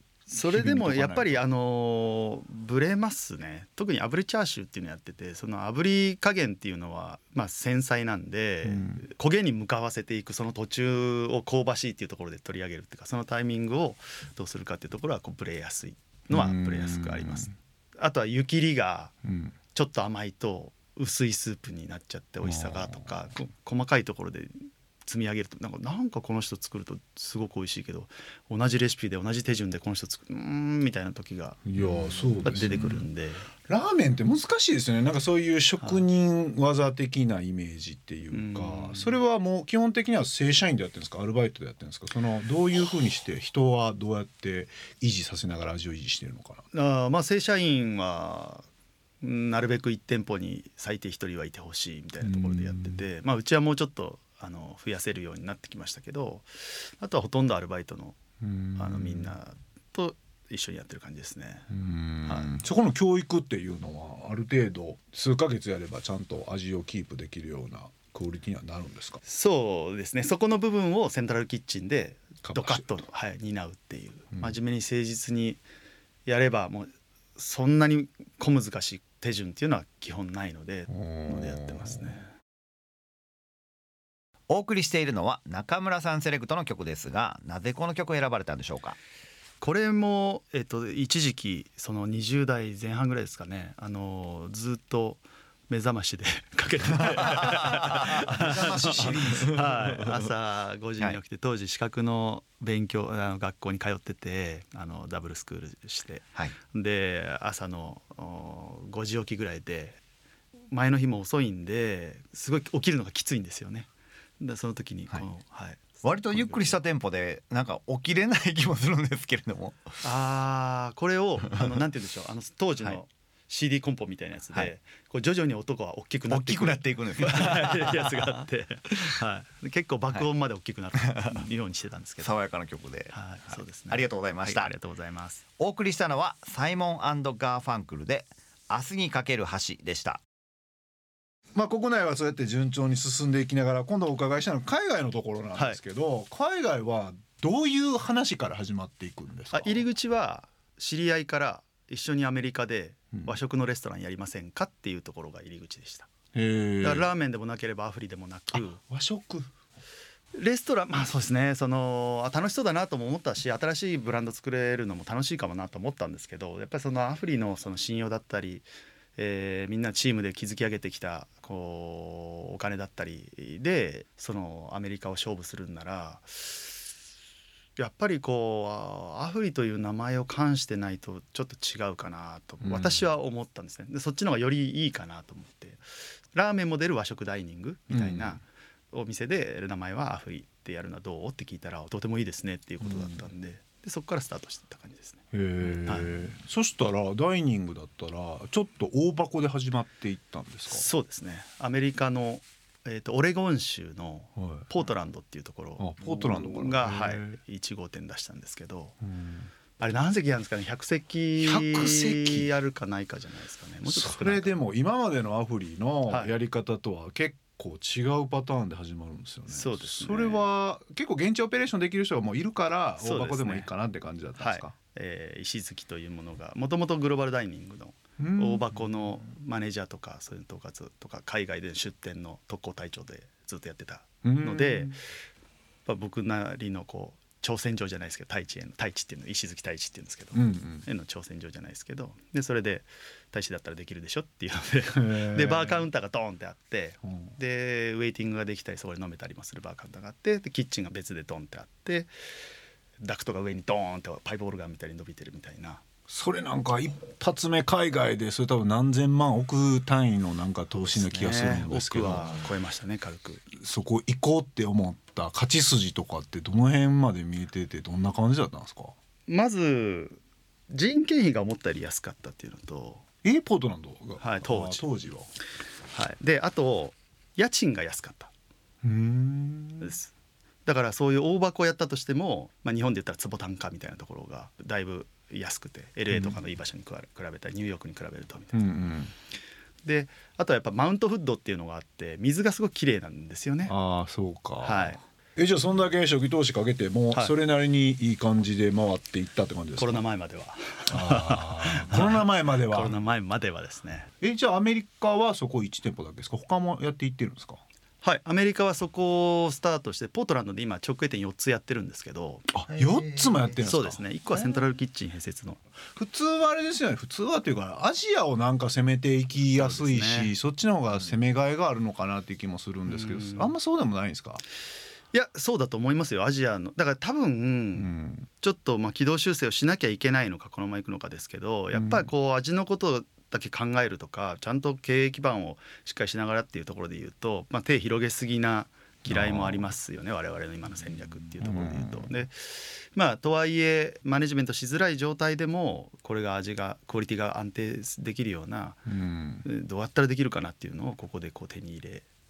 それでもやっぱ日りあのーブレますね特に炙りチャーシューっていうのやっててその炙り加減っていうのはまあ繊細なんで、うん焦げに向かわせていくその途中を香ばしいっていうところで取り上げるっていうかそのタイミングをどうするかっていうところはこうブレやすいのはブレやすくあります。あとは湯切りがうんちょっと甘いと薄いスープになっちゃって美味しさがとかこ細かいところで積み上げるとなんかなんかこの人作るとすごく美味しいけど同じレシピで同じ手順でこの人作るうーんみたいな時がいやそうです、ね、出てくるんで、ラーメンって難しいですよねなんかそういう職人技的なイメージっていうか、うんそれはもう基本的には正社員でやってるんですかアルバイトでやってるんですかそのどういうふうにして人はどうやって維持させながら味を維持してるのかなあーまあ正社員はうんなるべく1店舗に最低1人はいてほしいみたいなところでやってて、まあ、うちはもうちょっとあの増やせるようになってきましたけどあとはほとんどアルバイトのあのみんなと一緒にやってる感じですね。うんはいそこの教育っていうのはある程度数ヶ月やればちゃんと味をキープできるようなクオリティにはなるんですかそうですねそこの部分をセントラルキッチンでカバドーカしてッと、はい、担うっていう、うん真面目に誠実にやればもうそんなに小難しい手順っていうのは基本ないのでのでやってますね。お送りしているのは中村さんセレクトの曲ですがなぜこの曲を選ばれたんでしょ うかこれも、えっと、一時期その20代前半ぐらいですかねあのずっと目覚ましで かけて てはい、朝5時に起きて当時資格の勉強あの学校に通っててあのダブルスクールしてはいで朝のお5時起きぐらいで前の日も遅いんですごい起きるのがきついんですよね。でその時にこの、はい割とゆっくりしたテンポでなんか起きれない気もするんですけれ どもあーこれをあのなんて言うんでしょうあの当時はいの CD コンポみたいなやつで、はいこう徐々に音が大きくな大ってきいくくなっていくんですよ やつがあって、はい、結構爆音まで大きくなるようにしてたんですけど、は爽いやかな曲で、そうですねありがとうございました、はいありがとうございますお送りしたのはサイモンガーファンクルで明日にかける橋でしたまあ、国内はそうやって順調に進んでいきながら今度お伺いしたのは海外のところなんですけど、海外はどういう話から始まっていくんですかあ入り口は知り合いから一緒にアメリカでうん和食のレストランやりませんかっていうところが入り口でした、へえだからラーメンでもなければアフリでもなく和食レストランまあそうですねそのあ楽しそうだなとも思ったし新しいブランド作れるのも楽しいかもなと思ったんですけどやっぱりそのアフリのその信用だったり、えーみんなチームで築き上げてきたこうお金だったりでそのアメリカを勝負するんならやっぱりこうあアフリという名前を冠してないとちょっと違うかなとうん私は思ったんですね、でそっちの方がよりいいかなと思ってラーメンも出る和食ダイニングみたいな、うんお店で名前はアフリってやるのはどうって聞いたらとてもいいですねっていうことだったんで,、でそこからスタートしてった感じですねへえ、はいそしたらダイニングだったらちょっと大箱で始まっていったんですそうですねアメリカの、えー、とオレゴン州のか、はいポートランドっていうところあポートランドからが、へはーい、1号店出したんですけど、あれ何席なんですかね100 100席席あるかないかじゃないですかねもうちょっとそ少なれいかでも今までのアフリのはいやり方とは結構違うパターンで始まるんですよね。そうですねそれは結構現地オペレーションできる人がもういるからそう大ですね箱でもいいかなって感じだったんですか。えー石月というものがもともとグローバルダイニングのうん大箱のマネージャーとかそういう統括とか海外で出店の特攻隊長でずっとやってたので、まあ、僕なりのこう挑戦状じゃないですけど太一への太一っていうの石月太一っていうんですけど、うんうんへの挑戦状じゃないですけどでそれで大使だったらできるでしょっていうのへでーでバーカウンターがドーンってあってうんでウェイティングができたりそこで飲めたりもするバーカウンターがあってでキッチンが別でドンってあってダクトが上にドーンってパイプオルガンみたいに伸びてるみたいなそれなんか一発目海外でそれ多分何千万億単位のなんか投資な気がするんですけど、ね奥は超えましたね軽くそこ行こうって思った勝ち筋とかってどの辺まで見えててどんな感じだったんですかまず人件費が思ったより安かったっていうのと、えポートランドが、はい当時あ当時ははい、であと家賃が安かったうんです、だからそういう大箱をやったとしても、まあ、日本で言ったら坪単価みたいなところがだいぶ安くて LA とかのいい場所に比べ比べたりニューヨークに比べるとみたういんうな、んであとはやっぱマウントフッドっていうのがあって水がすごく綺麗なんですよねああそうかはいえじゃあそんだけ初期投資かけてもはいそれなりにいい感じで回っていったって感じですか、コロナ前まではあーコロナ前までコロはナ前まではですねえじゃあアメリカはそこ1店舗だけですか他もやっていってるんですかはいアメリカはそこをスタートしてポートランドで今直営店4つやってるんですけどあ4つもやってるんですかそうですね1個はセントラルキッチン併設の普通はあれですよね普通はっていうかアジアをなんか攻めていきやすいそうしでそ,、すねっちの方が攻めがいがあるのかなっていう気もするんですけど、うんあんまそうでもないんですか、いやそうだと思いますよアジアのだから多分、うんちょっとまあ軌道修正をしなきゃいけないのかこのままいくのかですけどやっぱりこう味のことだけ考えるとかちゃんと経営基盤をしっかりしながらっていうところで言うと、まあ、手広げすぎな嫌いもありますよね我々の今の戦略っていうところで言うと。でまあとはいえマネジメントしづらい状態でもこれが味がクオリティが安定できるようなうんうんどうやったらできるかなっていうのをここでこう手に入れ